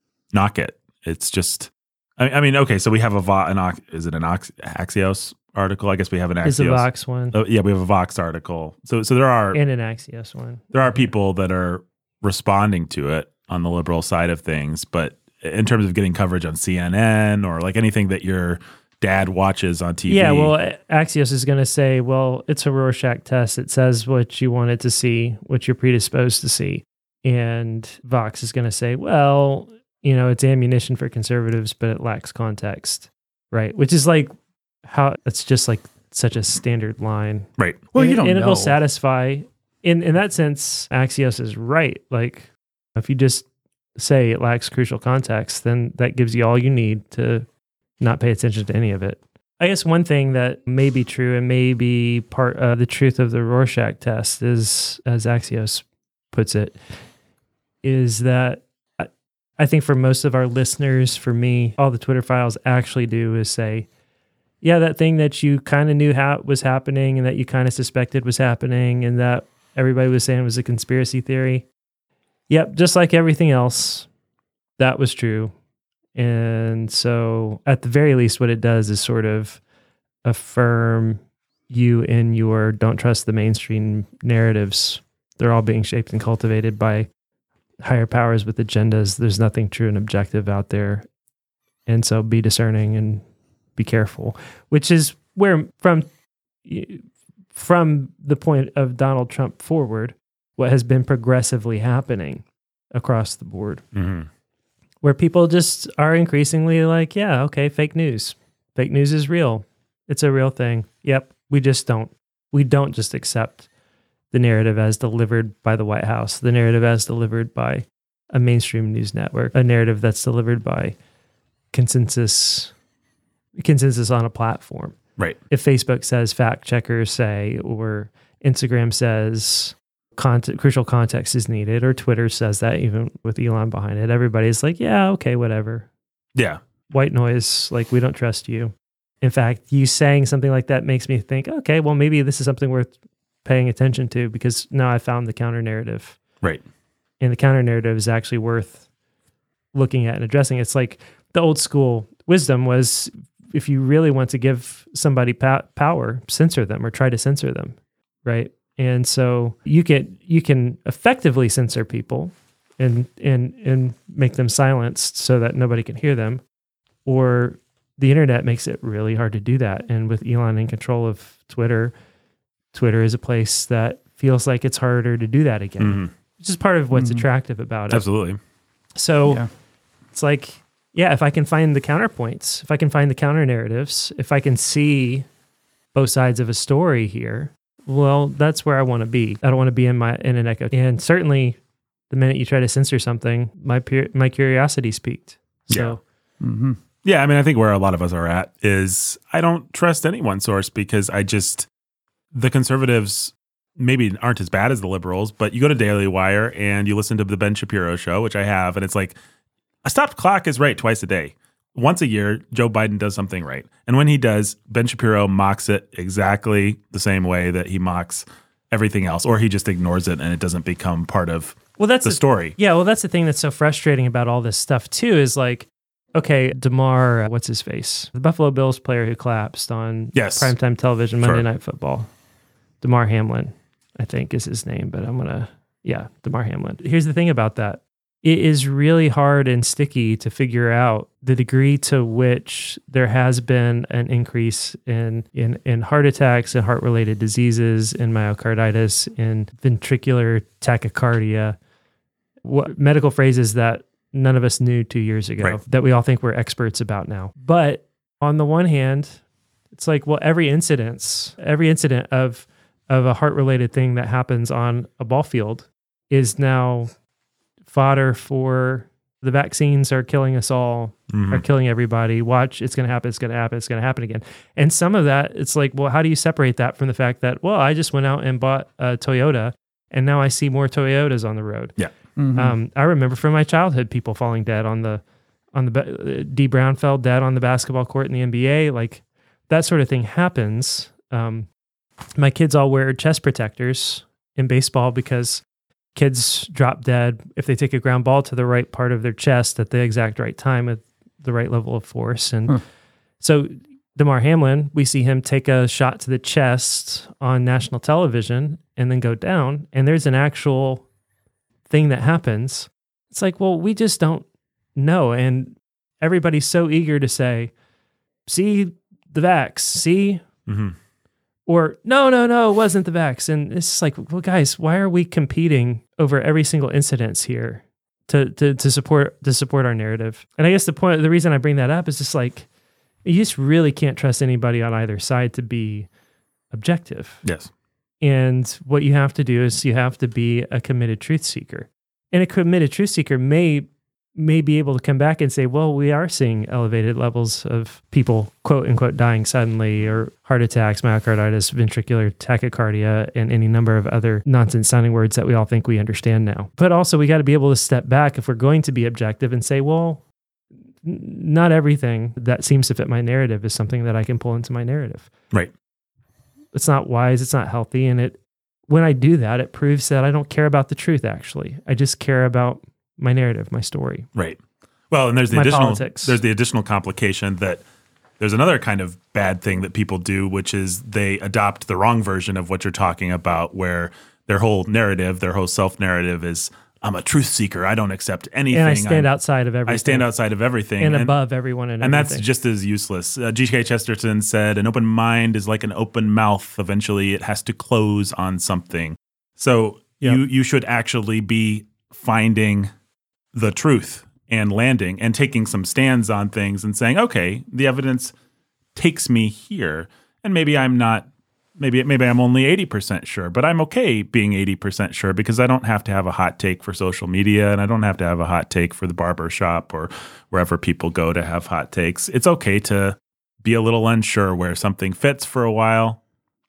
knock it. It's just. I, I mean, okay, so we have a Vo- an Ox- is it an Ox- Axios article? I guess we have an It's a Axios. Vox one Oh, yeah, we have a Vox article. So so there are and an Axios one. there are people that are responding to it on the liberal side of things, but in terms of getting coverage on CNN or like anything that your dad watches on TV, Yeah, well, Axios is going to say, well, it's a Rorschach test. It says what you wanted to see, what you're predisposed to see. And Vox is going to say, well, you know, it's ammunition for conservatives, but it lacks context. Right. Which is like how it's just like such a standard line. right? Well, and, you don't and know. it'll satisfy. In in that sense, Axios is right. Like if you just say it lacks crucial context, then that gives you all you need to not pay attention to any of it. I guess one thing that may be true and may be part of the truth of the Rorschach test is, as Axios puts it, is that I- think for most of our listeners, for me, all the Twitter files actually do is say, yeah, that thing that you kind of knew was happening and that you kind of suspected was happening and that everybody was saying was a conspiracy theory. Yep, just like everything else, that was true. And so, at the very least, what it does is sort of affirm you in your don't trust the mainstream narratives. They're all being shaped and cultivated by higher powers with agendas. There's nothing true and objective out there. And so, be discerning and be careful, which is where from from the point of Donald Trump forward, what has been progressively happening across the board hmm where people just are increasingly like, yeah, okay, fake news. Fake news is real. It's a real thing. Yep. We just don't we don't just accept the narrative as delivered by the White House, the narrative as delivered by a mainstream news network, a narrative that's delivered by consensus consensus on a platform. Right. If Facebook says fact checkers say or Instagram says content, crucial context is needed, or Twitter says that even with Elon behind it, everybody's like, yeah, okay, whatever. Yeah. White noise, like we don't trust you. In fact, you saying something like that makes me think, okay, well, maybe this is something worth paying attention to because now I found the counter narrative. Right. And the counter narrative is actually worth looking at and addressing. It's like the old school wisdom was if you really want to give somebody pa- power, censor them or try to censor them, right? And so you can you can effectively censor people and and and make them silenced so that nobody can hear them, or the internet makes it really hard to do that. And with Elon in control of Twitter, Twitter is a place that feels like it's harder to do that again, Mhm. which is part of what's Mhm. attractive about it. Absolutely. So Yeah. it's like, yeah, if I can find the counterpoints, if I can find the counter narratives, if I can see both sides of a story here, well, that's where I want to be. I don't want to be in my in an echo. And certainly, the minute you try to censor something, my pur- my curiosity's piqued. So Mm-hmm. Yeah, I mean, I think where a lot of us are at is I don't trust any one source because I just the conservatives maybe aren't as bad as the liberals, but you go to Daily Wire and you listen to the Ben Shapiro show, which I have, and it's like a stopped clock is right twice a day. Once a year, Joe Biden does something right. And when he does, Ben Shapiro mocks it exactly the same way that he mocks everything else, or he just ignores it and it doesn't become part of well, that's the the- story. Yeah, well, that's the thing that's so frustrating about all this stuff too. Is like, okay, Damar, uh, what's his face, the Buffalo Bills player who collapsed on Yes. primetime television Monday Sure. Night Football, Damar Hamlin, I think is his name, but I'm gonna, yeah, Damar Hamlin. Here's the thing about that: it is really hard and sticky to figure out the degree to which there has been an increase in in, in heart attacks and heart related diseases, in myocarditis, in ventricular tachycardia what medical phrases that none of us knew two years ago Right. that we all think we're experts about now. But on the one hand, it's like, well, every incidence, every incident of of a heart related thing that happens on a ball field is now fodder for the vaccines are killing us all, Mhm. are killing everybody. Watch, it's going to happen. It's going to happen. It's going to happen again. And some of that, it's like, well, how do you separate that from the fact that, well, I just went out and bought a Toyota and now I see more Toyotas on the road. Mm-hmm. Um, I remember from my childhood people falling dead on the on the D Brown fell dead on the basketball court in the NBA. Like that sort of thing happens. Um, my kids all wear chest protectors in baseball because kids drop dead if they take a ground ball to the right part of their chest at the exact right time with the right level of force. And Huh. so Damar Hamlin, we see him take a shot to the chest on national television and then go down. And there's an actual thing that happens. It's like, well, we just don't know. And everybody's so eager to say, see the vax, see, Mhm. Or no, no, no, it wasn't the vax. And it's just like, well, guys, why are we competing over every single incidence here to, to, to support, to support our narrative? And I guess the point, the reason I bring that up is just like, you just really can't trust anybody on either side to be objective. Yes. And what you have to do is you have to be a committed truth seeker. And a committed truth seeker may may be able to come back and say, well, we are seeing elevated levels of people, quote unquote, dying suddenly, or heart attacks, myocarditis, ventricular tachycardia, and any number of other nonsense sounding words that we all think we understand now. But also, we got to be able to step back if we're going to be objective and say, well, not everything that seems to fit my narrative is something that I can pull into my narrative. Right. It's not wise, it's not healthy. And it, when I do that, it proves that I don't care about the truth, actually. I just care about my narrative, my story. Right. Well, and there's the My additional politics. there's the additional complication that there's another kind of bad thing that people do, which is they adopt the wrong version of what you're talking about, where their whole narrative, their whole self narrative is I'm a truth seeker. I don't accept anything. And I stand I'm- outside of everything. I stand outside of everything and, above everyone and, and that's just as useless. Uh, G.K. Chesterton said, "An open mind is like an open mouth. Eventually, it has to close on something." So Yep. you you should actually be finding the truth and landing and taking some stands on things and saying, "Okay, the evidence takes me here, and maybe I'm not." Maybe maybe I'm only 80% sure, but I'm okay being 80% sure because I don't have to have a hot take for social media and I don't have to have a hot take for the barber shop or wherever people go to have hot takes. It's okay to be a little unsure where something fits for a while